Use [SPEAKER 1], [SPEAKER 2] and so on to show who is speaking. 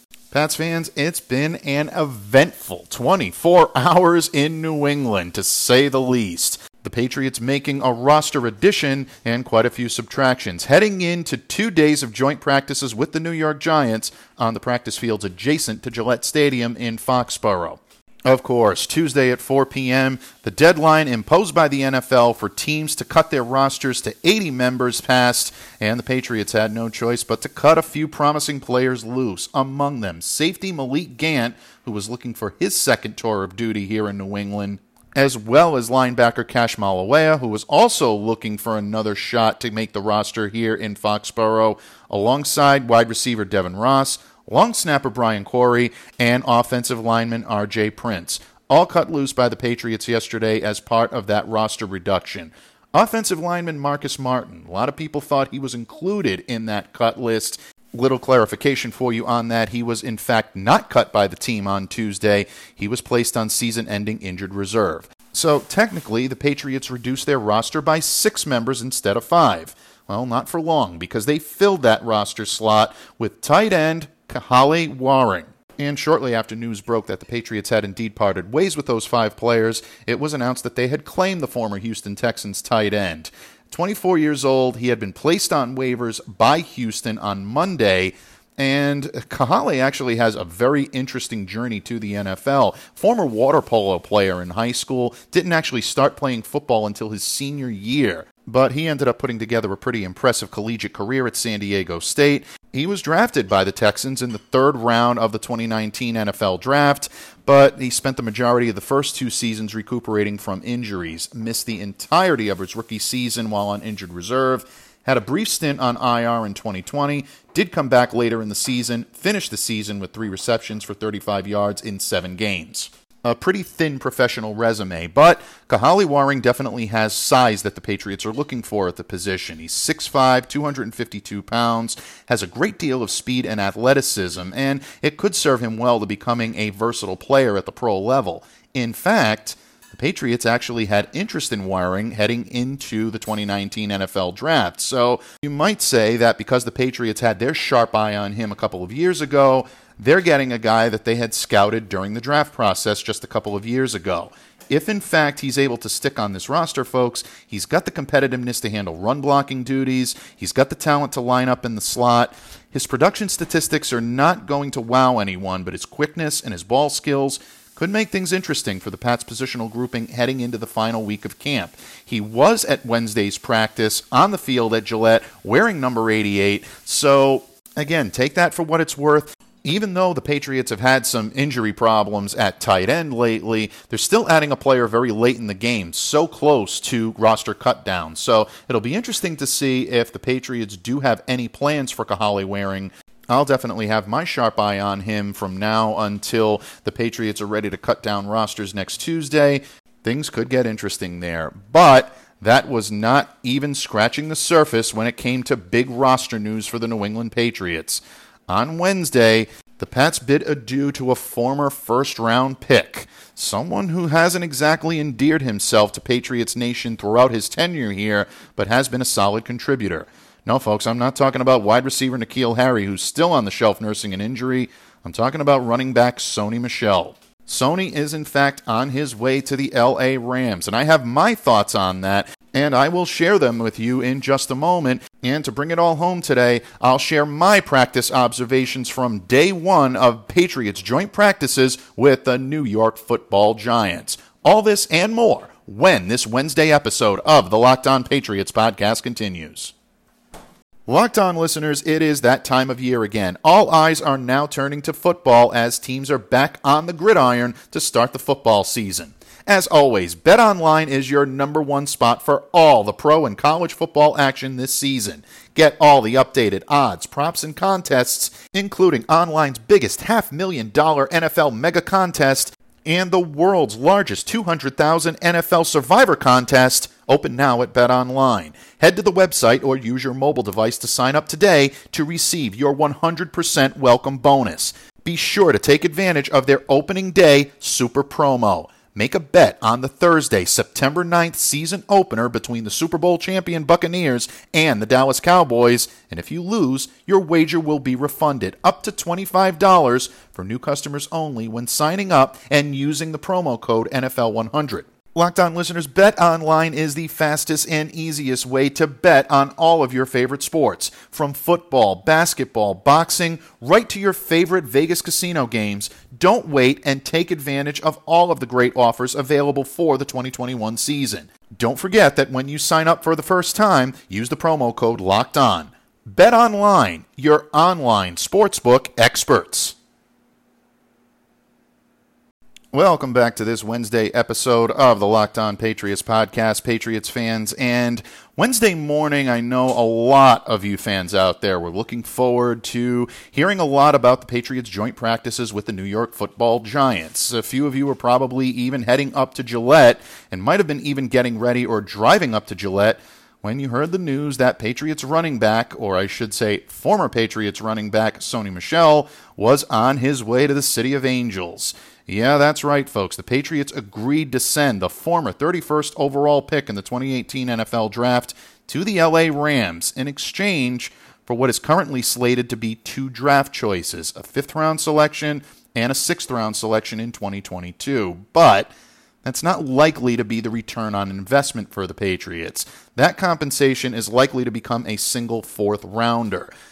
[SPEAKER 1] Pats fans, it's been an eventful 24 hours in New England, to say the least. The Patriots making a roster addition and quite a few subtractions, heading into two days of joint practices with the New York Giants on the practice fields adjacent to Gillette Stadium in Foxborough. Of course, Tuesday at 4 p.m., the deadline imposed by the NFL for teams to cut their rosters to 80 members passed, and the Patriots had no choice but to cut a few promising players loose. Among them, safety Malik Gant, who was looking for his second tour of duty here in New England, as well as linebacker Cassh Maluia, who was also looking for another shot to make the roster here in Foxborough, alongside wide receiver Devin Ross long snapper Brian Corey, and offensive lineman RJ Prince, all cut loose by the Patriots yesterday as part of that roster reduction. Offensive lineman Marcus Martin, a lot of people thought he was included in that cut list. Little clarification for you on that. He was, in fact, not cut by the team on Tuesday. He was placed on season ending injured reserve. So, technically, the Patriots reduced their roster by six members instead of five. Well, not for long, because they filled that roster slot with tight end Kahale Warring. And shortly after news broke that the Patriots had indeed parted ways with those five players, it was announced that they had claimed the former Houston Texans tight end. 24 years old, he had been placed on waivers by Houston on Monday. And Kahale actually has a very interesting journey to the NFL. Former water polo player in high school, didn't actually start playing football until his senior year but he ended up putting together a pretty impressive collegiate career at San Diego State. He was drafted by the Texans in the third round of the 2019 NFL Draft, but he spent the majority of the first two seasons recuperating from injuries, missed the entirety of his rookie season while on injured reserve, had a brief stint on IR in 2020, did come back later in the season, finished the season with three receptions for 35 yards in seven games a pretty thin professional resume, but Kahale Warring definitely has size that the Patriots are looking for at the position. He's 6'5, 252 pounds, has a great deal of speed and athleticism, and it could serve him well to becoming a versatile player at the pro level. In fact, Patriots actually had interest in Warring heading into the 2019 NFL draft. So you might say that because the Patriots had their sharp eye on him a couple of years ago, they're getting a guy that they had scouted during the draft process just a couple of years ago. If in fact he's able to stick on this roster, folks, he's got the competitiveness to handle run blocking duties, he's got the talent to line up in the slot. His production statistics are not going to wow anyone, but his quickness and his ball skills could make things interesting for the Pats positional grouping heading into the final week of camp. He was at Wednesday's practice on the field at Gillette wearing number 88, so again, take that for what it's worth even though the Patriots have had some injury problems at tight end lately, they're still adding a player very late in the game, so close to roster cutdown. So it'll be interesting to see if the Patriots do have any plans for Kahale Warring. I'll definitely have my sharp eye on him from now until the Patriots are ready to cut down rosters next Tuesday. Things could get interesting there. But that was not even scratching the surface when it came to big roster news for the New England Patriots. On Wednesday, the Pats bid adieu to a former first round pick, someone who hasn't exactly endeared himself to Patriots Nation throughout his tenure here, but has been a solid contributor. No, folks, I'm not talking about wide receiver N'Keal Harry, who's still on the shelf nursing an injury. I'm talking about running back Sony Michel. Sony is, in fact, on his way to the LA Rams, and I have my thoughts on that, and I will share them with you in just a moment. And to bring it all home today, I'll share my practice observations from day one of Patriots joint practices with the New York football Giants. All this and more when this Wednesday episode of the Locked On Patriots podcast continues. Locked on listeners, it is that time of year again. All eyes are now turning to football as teams are back on the gridiron to start the football season. As always, BetOnline is your number one spot for all the pro and college football action this season. Get all the updated odds, props, and contests, including online's biggest half million dollar NFL mega contest and the world's largest 200,000 NFL Survivor contest Open now at BetOnline. Head to the website or use your mobile device to sign up today to receive your 100% welcome bonus. Be sure to take advantage of their opening day super promo. Make a bet on the Thursday, September 9th season opener between the Super Bowl champion Buccaneers and the Dallas Cowboys, and if you lose, your wager will be refunded up to $25 for new customers only when signing up and using the promo code NFL100. Locked On listeners, Bet Online is the fastest and easiest way to bet on all of your favorite sports. From football, basketball, boxing, right to your favorite Vegas casino games. Don't wait and take advantage of all of the great offers available for the 2021 season. Don't forget that when you sign up for the first time, use the promo code LOCKED ON. Bet Online, your online sportsbook experts. Welcome back to this Wednesday episode of the Locked On Patriots podcast, Patriots fans. And Wednesday morning, I know a lot of you fans out there were looking forward to hearing a lot about the Patriots' joint practices with the New York football Giants. A few of you were probably even heading up to Gillette and might have been even getting ready or driving up to Gillette when you heard the news that Patriots running back, or I should say former Patriots running back, Sony Michel, was on his way to the City of Angels. Yeah, that's right, folks. The Patriots agreed to send the former 31st overall pick in the 2018 NFL Draft to the LA Rams in exchange for what is currently slated to be two draft choices a fifth round selection and a sixth round selection in 2022. But that's not likely to be the return on investment for the Patriots. That compensation is likely to become a single fourth rounder.